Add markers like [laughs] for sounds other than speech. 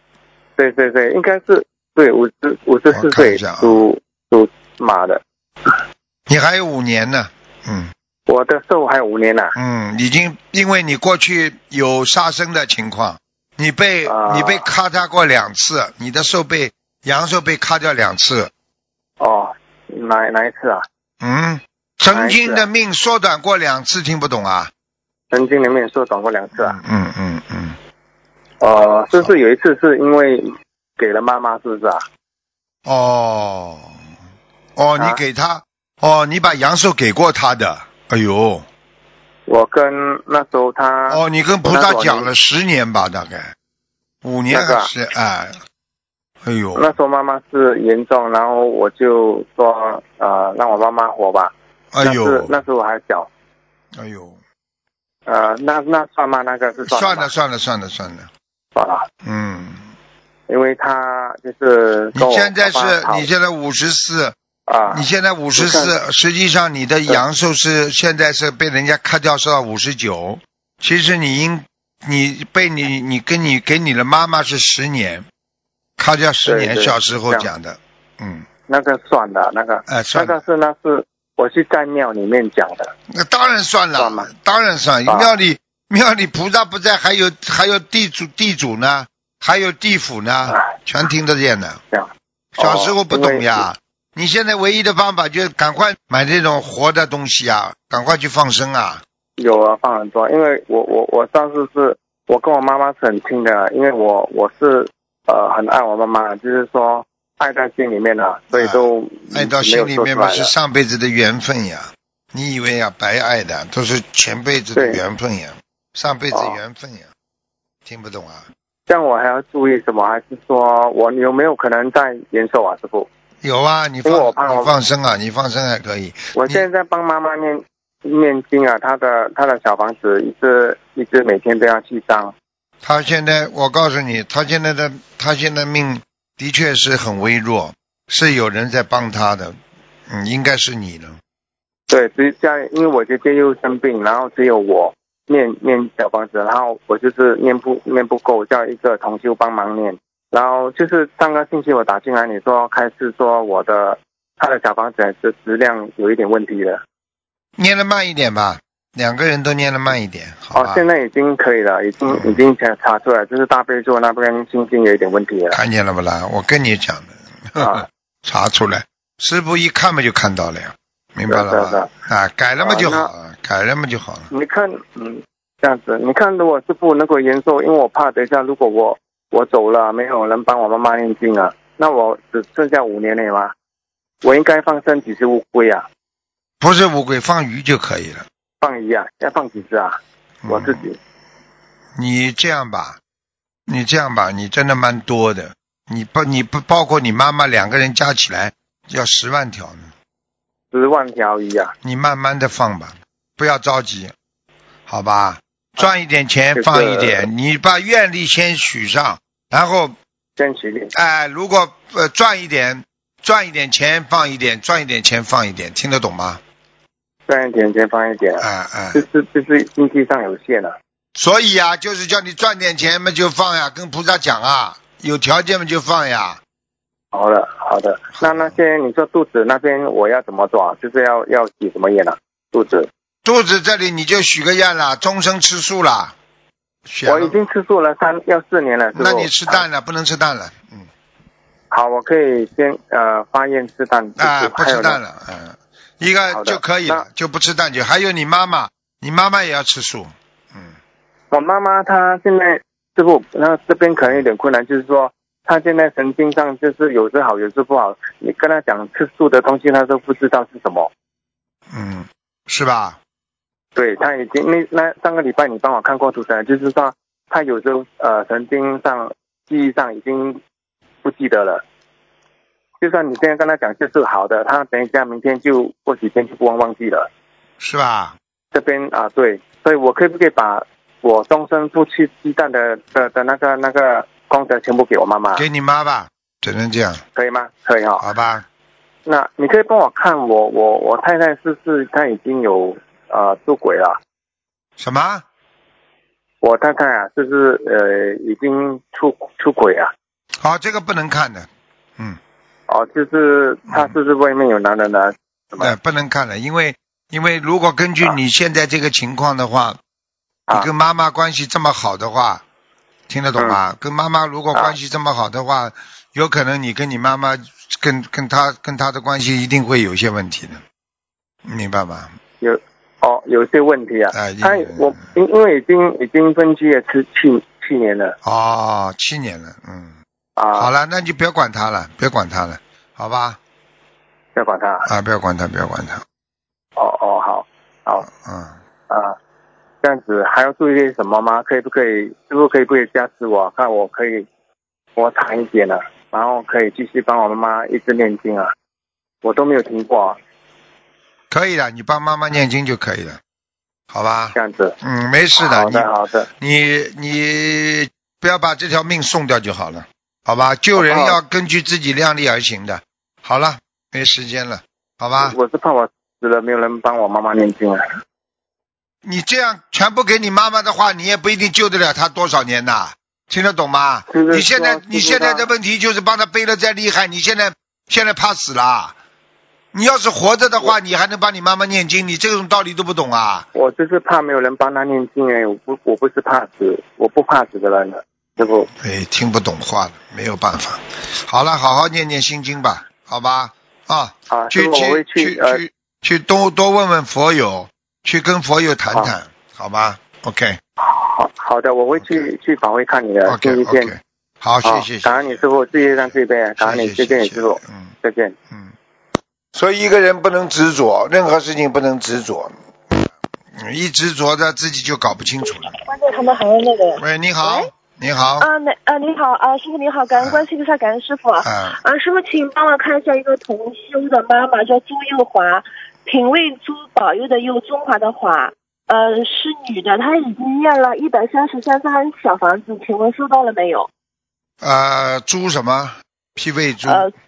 对对对，应该是对五十五十我四看一岁下啊属属马的，你还有五年呢。嗯我的寿还有五年啊呐、嗯，已经因为你过去有杀生的情况，你被、啊你被咔嚓过两次，你的寿被阳寿被咔掉两次。哦，哪哪一次啊？嗯，曾经哎是的命缩短过两次，听不懂啊？曾经里面说短过两次啊。嗯嗯嗯。呃，是不是有一次是因为给了妈妈，是不是啊？哦，哦，啊你给他，哦，你把阳寿给过他的。哎呦，我跟那时候他，哦，你跟菩那萨是我讲啊那了十年吧，大概五年那个啊还是哎，哎呦，那时候妈妈是严重，然后我就说呃，让我妈妈活吧。哎那是呦，那时候我还小，哎呦，呃，那那算吗？那个是算算了了吧算了算了算了，算了，嗯，因为他就是你跟我现在爸爸是吵嗯你现在五十四，啊，你现在五十四，实际上你的阳寿是现在是被人家咔掉是到五十九，其实你应你被你你跟你给你的妈妈是十年，咔掉十年，对对小时候这讲样的，嗯，那个算的，那个哎那算个了，是那是我去在庙里面讲的，那当然算算吗了，当然算，啊庙里庙里菩萨不在，还有还有地主地主呢，还有地府呢哎，全听得见的这样，哦小时候不懂呀，你现在唯一的方法就是赶快买这种活的东西啊，赶快去放生啊。有啊，放很多，因为我我我上次是我跟我妈妈是很亲的，啊因为我我是呃很爱我妈妈，就是说爱在心里面的，所以都啊爱到嗯没心有里面嘛，说出来是的上辈子的缘分呀。你以为啊，白爱的都是前辈子的对缘分呀，上辈子哦缘分呀，听不懂啊？这样我还要注意什么？还是说我有没有可能在延寿啊，师傅？有啊，你放因为我怕你我放生啊，你放生还可以。我你现在在帮妈妈念念经啊，她的她的小房子一直一直每天都要去张，他现在，我告诉你，他现在的他现在命的确是很微弱，是有人在帮他的，嗯，应该是你了。对，只家里因为我姐姐又生病，然后只有我念念小房子，然后我就是念不念不够，叫一个同修帮忙念。然后就是上个星期我打进来，你说开始说我的他的小房子还是质量有一点问题的，念的慢一点吧，两个人都念的慢一点，好哦吧？，现在已经可以了，已经已经查查出来，就是大悲咒那边心经有一点问题了看见了不啦？我跟你讲的，啊 [laughs] 查出来，师傅一看嘛就看到了呀，明白是啊了是啊吧？啊，改了嘛就好啊了，改了嘛就好了。你看，嗯，这样子，你看，如果是不能够延寿，因为我怕等一下如果我我走了，没有人帮我妈妈念经啊，那我只剩下五年了吗？我应该放生几只乌龟啊，不是乌龟，放鱼就可以了。放鱼啊，要放几只啊？嗯我自己，你这样吧，你这样吧，你真的蛮多的。你不，你不包括你妈妈两个人加起来要十万条呢。十万条鱼啊，你慢慢的放吧，不要着急，好吧？赚一点钱这个放一点，你把愿力先许上，然后先取定。哎、如果呃赚一点，赚一点钱放一点，赚一点钱放一点，听得懂吗？赚一点先放一点哎、啊，哎、就是就是经济上有限啊。所以啊，就是叫你赚点钱嘛就放呀，跟菩萨讲啊，有条件嘛就放呀。好的，好的。那那些你说肚子那边我要怎么做啊？就是要要许什么愿啊？肚子，肚子这里你就许个愿啦，终生吃素啦。选我了已经吃素了三要四年了。师傅那你吃啊蛋了，不能吃蛋了，嗯，好，我可以先呃发愿吃蛋， [laughs] 啊，不吃蛋了。了，嗯，一个好的就可以了，就不吃蛋就。还有你妈妈，你妈妈也要吃素，嗯，我妈妈她现在师傅，那这边可能有点困难，就是说她现在神经上就是有时好，有时不好。你跟她讲吃素的东西，她都不知道是什么。嗯，是吧？对，她已经那那上个礼拜你帮我看过图层，就是说她有时候呃神经上记忆上已经不记得了。就算你现在跟她讲就是好的，她等一下明天就过几天就不忘忘记了。是吧？这边啊，对，所以我可不可以把我终身不吃鸡蛋的的的那个那个功德全部给我妈妈，给你妈吧，只能这样，可以吗？可以哈、好吧？那你可以帮我看我我我太太是不是她已经有呃出轨了？什么？我太太啊，是不是呃已经出出轨啊？好，哦这个不能看的，嗯，哦，就是她是不是外面有男人呢？什么对，呃不能看了，因为因为如果根据啊你现在这个情况的话，啊你跟妈妈关系这么好的话，听得懂吗？跟妈妈如果啊关系这么好的话，有可能你跟你妈妈跟跟她跟她的关系一定会有一些问题的，明白吗？有哦有些问题啊哎？她因为我因因为已经已经分居了七七七年了哦，七年了，嗯，啊，好，了，那你就不要管他了，不要管他了，好吧？不要管她。啊，不要管他，不要管他，哦哦好好。嗯，啊，这样子还要注意些什么吗？可以不可以？师傅可以不可以加持我？看我可以我长一点了、然后可以继续帮我妈妈一直念经啊，我都没有听过、啊、可以的，你帮妈妈念经就可以了，好吧？这样子。嗯，没事好你的好的，你你不要把这条命送掉就好了，好吧？救人好要根据自己量力而行的。好了，没时间了，好吧？我是怕我死了没有人帮我妈妈念经啊。你这样全部给你妈妈的话，你也不一定救得了她多少年呐，听得懂吗？就是说你现在就是你现在的问题就是帮她背的再厉害，你现在现在怕死啦。你要是活着的话，你还能帮你妈妈念经，你这种道理都不懂啊？我就是怕没有人帮她念经哎，我不我不是怕死，我不怕死的人了，师傅。哎，听不懂话了，没有办法。好了，好好念念心经吧，好吧？啊，啊，去师傅我去会去呃去去多多问问佛友，去跟佛友谈谈，好吧？OK 好好的，我会去去法会看你的 OK 星期天。 OK，好，谢好谢，啊感恩你师傅，自己让自己背，感恩你，谢谢谢谢你谢师谢傅，，嗯再见。嗯。所以一个人不能执着，任何事情不能执着，嗯一执着他自己就搞不清楚了。观众他们还有那个，喂，你好喂，你好，啊，那啊，你好啊，师傅你好，感恩关心一下，感恩师傅。啊，啊，师傅，请帮我看一下一个同修的妈妈叫朱幼华，品味朱保佑的佑，中华的华，呃，是女的，她已经念了一百三十三张小房子，请问收到了没有？呃，猪什么？脾胃猪。呃，